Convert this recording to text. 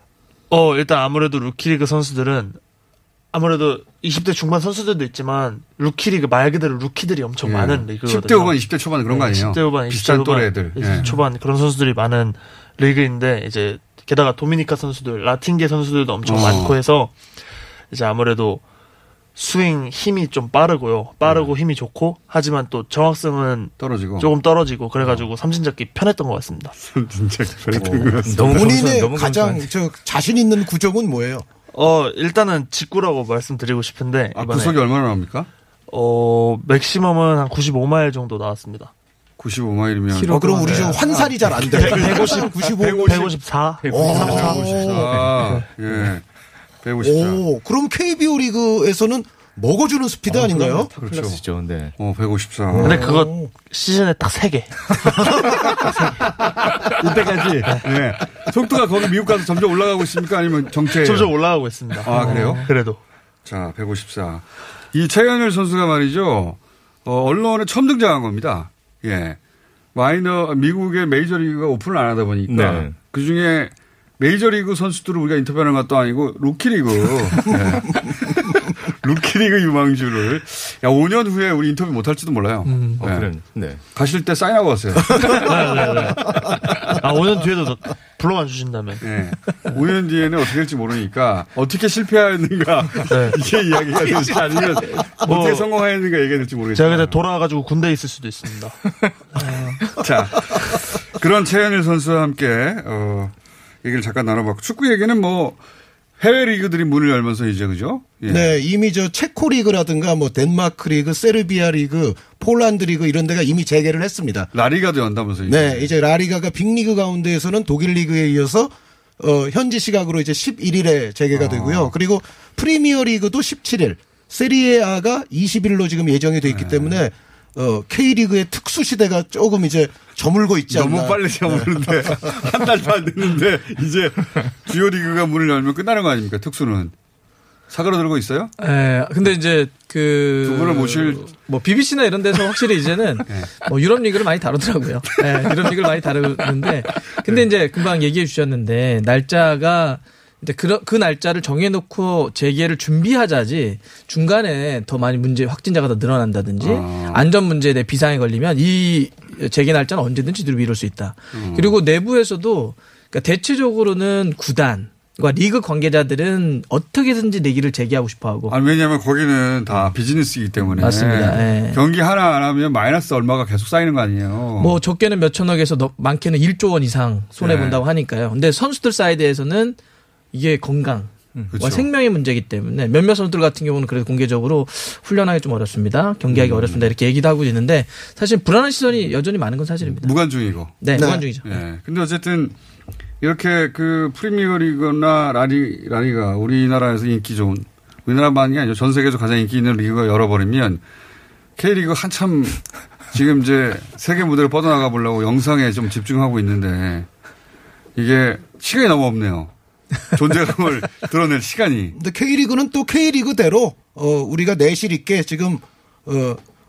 어, 일단 아무래도 루키리그 선수들은 아무래도 20대 중반 선수들도 있지만 루키리그 말 그대로 루키들이 엄청 예. 많은 리그거든요. 10대 후반, 20대 초반 그런 거 아니에요? 10대 후반, 20대 비슷한 후반, 또래 애들. 20대 예. 초반 그런 선수들이 많은 리그인데 이제 게다가 도미니카 선수들, 라틴계 선수들도 엄청 어. 많고 해서 이제 아무래도 스윙 힘이 좀 빠르고요. 빠르고 힘이 좋고 하지만 또 정확성은 예. 떨어지고 조금 떨어지고 그래가지고 삼진 잡기 편했던 것 같습니다. 삼진 잡기 네, 네, 본인의 가장 저 자신 있는 구정은 뭐예요? 어 일단은 직구라고 말씀드리고 싶은데 아, 이번에 구속이 얼마나 나옵니까? 어 맥시멈은 한 95마일 정도 나왔습니다. 95마일이면 네. 어, 그럼 우리 좀 환산이 잘 안 돼. 150, 95, 154. 어, 예. 154. 오, 그럼 KBO 리그에서는 먹어주는 스피드 아닌가요? 아. 그렇죠. 네. 어, 154. 근데 그거 시즌에 딱 3개. 이때까지. 예. 속도가 거기 미국 가서 점점 올라가고 있습니까? 아니면 정체? 점점 올라가고 있습니다. 네, 아, 그래요? 그래도. 자, 154. 이 최현일 선수가 말이죠. 어, 언론에 처음 등장한 겁니다. 예. 마이너, 미국의 메이저리그가 오픈을 안 하다 보니까. 네. 그 중에 메이저리그 선수들을 우리가 인터뷰하는 것도 아니고, 루키리그. 예. 루키리그 유망주를. 야, 5년 후에 우리 인터뷰 못할지도 몰라요. 음. 어, 예. 그럼, 네. 가실 때 사인하고 가세요. 네, 아, 5년 뒤에도 너- 불러만 주신다면. 예. 5년 뒤에는 어떻게 될지 모르니까 어떻게 실패하였는가 이게 이야기가 될지 아니면 뭐, 어떻게 성공하였는가 얘기가 될지 제가 모르겠어요. 근데 돌아와가지고 군대에 있을 수도 있습니다. 자 그런 최현일 선수와 함께 어, 얘기를 잠깐 나눠봤고 축구 얘기는 뭐 해외 리그들이 문을 열면서 이제 그죠? 예. 네, 이미 저 체코 리그라든가 뭐 덴마크 리그, 세르비아 리그, 폴란드 리그 이런 데가 이미 재개를 했습니다. 라리가도 연다면서 이제. 네, 이제 라리가가 빅리그 가운데에서는 독일 리그에 이어서 어, 현지 시각으로 이제 11일에 아. 재개가 되고요. 그리고 프리미어 리그도 17일, 세리에아가 20일로 지금 예정이 돼 네. 있기 때문에 어, K리그의 특수 시대가 조금 이제 저물고 있지 않나. 네. 너무 빨리 잡으는데 한 달도 안 됐는데 이제 주요 리그가 문을 열면 끝나는 거 아닙니까? 특수는 사그라들고 있어요? 예, 근데 이제 그. 두 분을 모실- 네. 뭐 BBC나 이런 데서 확실히 이제는 뭐 유럽 리그를 많이 다루더라고요. 예, 유럽 리그를 많이 다루는데. 근데 네. 이제 금방 얘기해 주셨는데 날짜가 이제 그, 그 날짜를 정해놓고 재개를 준비하자지 중간에 더 많이 문제 확진자가 더 늘어난다든지 아. 안전 문제에 대해 비상에 걸리면 이 재개 날짜는 언제든지 뒤로 미룰 수 있다. 음. 그리고 내부에서도 그러니까 대체적으로는 구단 과 리그 관계자들은 어떻게든지 내기를 재개하고 싶어하고 아, 왜냐하면 거기는 다 비즈니스이기 때문에 맞습니다. 예. 경기 하나 안 하면 마이너스 얼마가 계속 쌓이는 거 아니에요. 뭐 적게는 몇 천억에서 너- 많게는 1조 원 이상 네. 손해 본다고 하니까요. 근데 선수들 사이드에서는 이게 건강. 음. 그렇죠. 와 생명의 문제이기 때문에 몇몇 선수들 같은 경우는 그래도 공개적으로 훈련하기 좀 어렵습니다. 경기하기 음. 어렵습니다. 이렇게 얘기도 하고 있는데 사실 불안한 시선이 여전히 많은 건 사실입니다. 무관중이고. 네, 무관중이죠. 예. 근데 어쨌든 이렇게 그 프리미어리그나 라리 라리가 우리나라에서 인기 좋은 우리나라만이 아니라 전 세계에서 가장 인기 있는 리그가 열어버리면 K리그 한참 지금 이제 세계 무대로 뻗어나가 보려고 영상에 좀 집중하고 있는데 이게 시간이 너무 없네요. 존재감을 드러낼 시간이. 근데 K리그는 또 K리그대로 어, 우리가 내실 있게 지금 어,